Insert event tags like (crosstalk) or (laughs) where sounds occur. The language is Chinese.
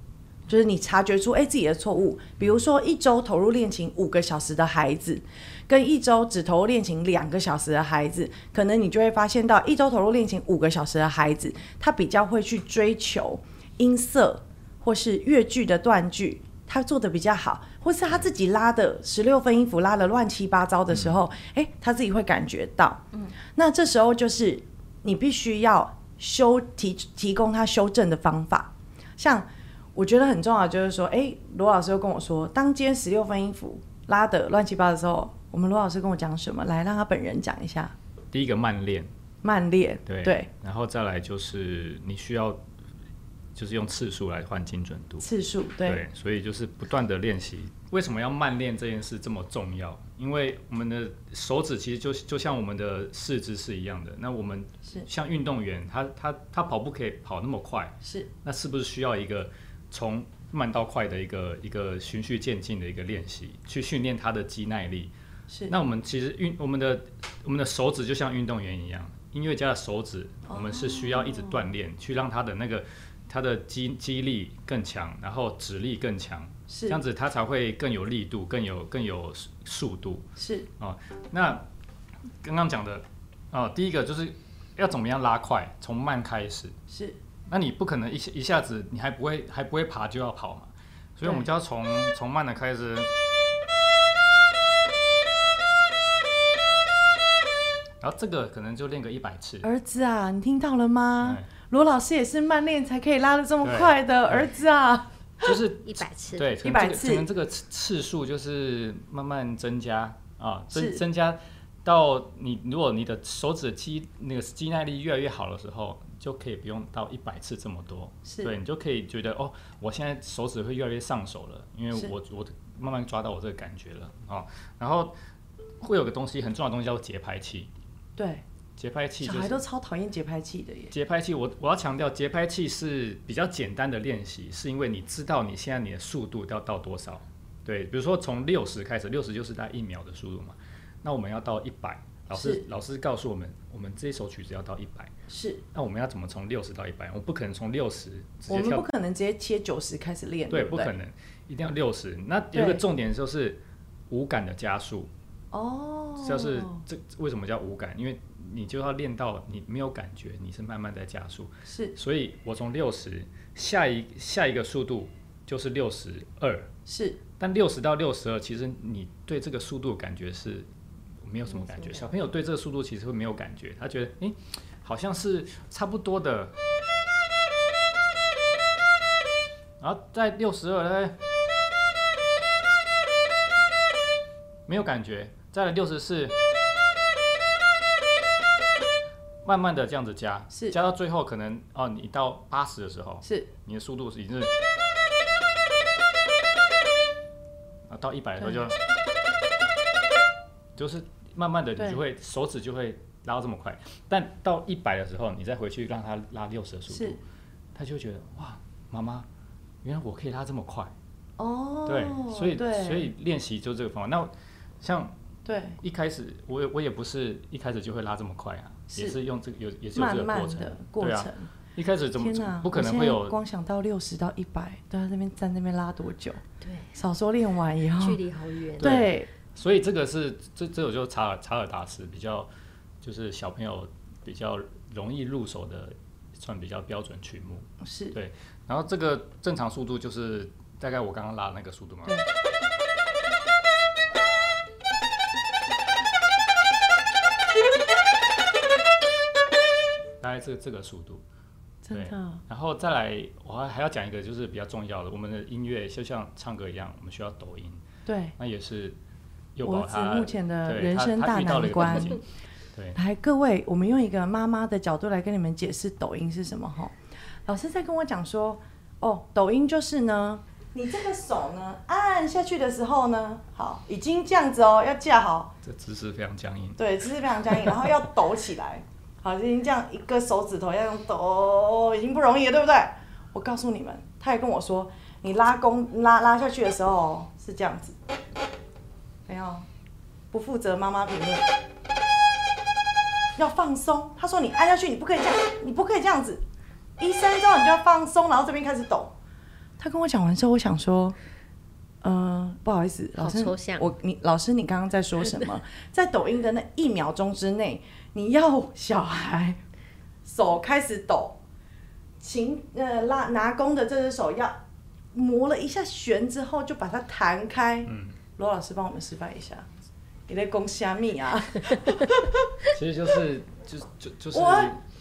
就是你察觉出哎、自己的错误，比如说一周投入练琴五个小时的孩子，跟一周只投入练琴两个小时的孩子，可能你就会发现到一周投入练琴五个小时的孩子，他比较会去追求音色或是乐句的断句，他做的比较好，或是他自己拉的十六分音符拉的乱七八糟的时候，诶，他自己会感觉到。嗯，那这时候就是你必须要修提提供他修正的方法，像。我觉得很重要，就是说，诶，罗老师又跟我说，当今天十六分音符拉的乱七八糟的时候，我们罗老师跟我讲什么？来，让他本人讲一下第一个慢练，慢练。对对然后再来就是你需要就是用次数来换精准度。次数对，对，所以就是不断的练习。为什么要慢练这件事这么重要？因为我们的手指其实就就像我们的四肢是一样的。那我们是像运动员，他他他跑步可以跑那么快，是那是不是需要一个从慢到快的一个一个循序渐进的一个练习，去训练他的肌耐力？是那我们其实运我们的我们的手指就像运动员一样，音乐家的手指，哦我们是需要一直锻炼，去让他的那个他的肌肌力更强，然后指力更强，这是样子他才会更有力度，更有更有速速度。是那刚刚讲的，呃，第一个就是要怎么样拉快，从慢开始。是那你不可能一下一下子你还不会还不会爬就要跑嘛，所以我们就要从从慢的开始。然后这个可能就练个一百次，儿子啊，你听到了吗哎？罗老师也是慢练才可以拉的这么对快的，对儿子啊，就是一百次，对，可能100这个次可能这个次次数就是慢慢增加啊，增是增加到你如果你的手指的肌那个肌耐力越来越好的时候，就可以不用到一百次这么多，是对你就可以觉得哦，我现在手指会越来越上手了，因是为我我慢慢抓到我这个感觉了啊，然后会有个东西很重要的东西叫做节拍器，对，节拍器小就孩是都超讨厌节拍器的耶，节拍器，我我要强调，节拍器是比较简单的练习，是因为你知道你现在你的速度要到多少。对，比如说从六十开始，六十就是大概一秒的速度嘛。那我们要到一百，老是师老师告诉我们，我们这首曲子要到一百，是那我们要怎么从六十到一百？我不可能从六十直我接们跳不可能直接切九十开始练，对，不不对可能，一定要六十。那有一个对重点就是无感的加速，哦，就是这为什么叫无感？因为你就要练到你没有感觉，你是慢慢在加速。是所以我从六十下一下一个速度就是六十二，是但六十到六十二，其实你对这个速度感觉是没有什么感觉。小朋友对这个速度其实会没有感觉，他觉得诶好像是差不多的。然后在六十二呢，没有感觉。再来六十四，慢慢的这样子加，是加到最后可能哦，你到八十的时候，是你的速度是已经是啊到一百的时候就就是慢慢的对你就会手指就会拉到这么快，但到一百的时候你再回去让它拉六十的速是度，他就觉得哇妈妈原来我可以拉这么快，哦，对，所以对所以练习就这个方法。那像对一开始我也我也不是一开始就会拉这么快啊，是也是用这个有也是有慢这个慢过程的，过对程啊，，一开始怎么天哪，不可我能现会在有光想到六十到一百，都在那边站那边拉多久？对，少说练完以后距，离好远，对对所以这个是这这种就查尔查尔达斯比较，就是小朋友比较容易入手的，算比较标准曲目。是然后这个正常速度就是大概我刚刚拉那个速度嘛对。大概这这个速度，真对的啊然后再来，我还还要讲一个就是比较重要的，我们的音乐就像唱歌一样，我们需要抖音，对。那也是幼我保儿子他目前的对人他生他大遇难到了一个瓶关颈 (laughs) 对，来，各位，我们用一个妈妈的角度来跟你们解释抖音是什么哈。老师在跟我讲说，哦，抖音就是呢，你这个手呢按下去的时候呢，好，已经这样子哦，要架好，这姿势非常僵硬。对，姿势非常僵硬，然后要抖起来，好，已经这样一个手指头要用抖，已经不容易了，对不对？我告诉你们，他也跟我说，你拉弓拉拉下去的时候哦是这样子，没有，不负责妈妈评论，要放松。他说你按下去，你不可以这样，你不可以这样子，一伸之后你就要放松，然后这边开始抖。他跟我讲完之后，我想说。呃，不好意思，老师，好抽象我你老师，你刚刚在说什 (laughs) 么？在抖音的那一秒钟之内，你要小孩手开始抖，琴呃拉拿弓的这只手要磨了一下弦之后，就把它弹开。罗老师帮我们示范一下，你在弓虾米 (laughs) 啊？ (laughs) 其实就是就就就是我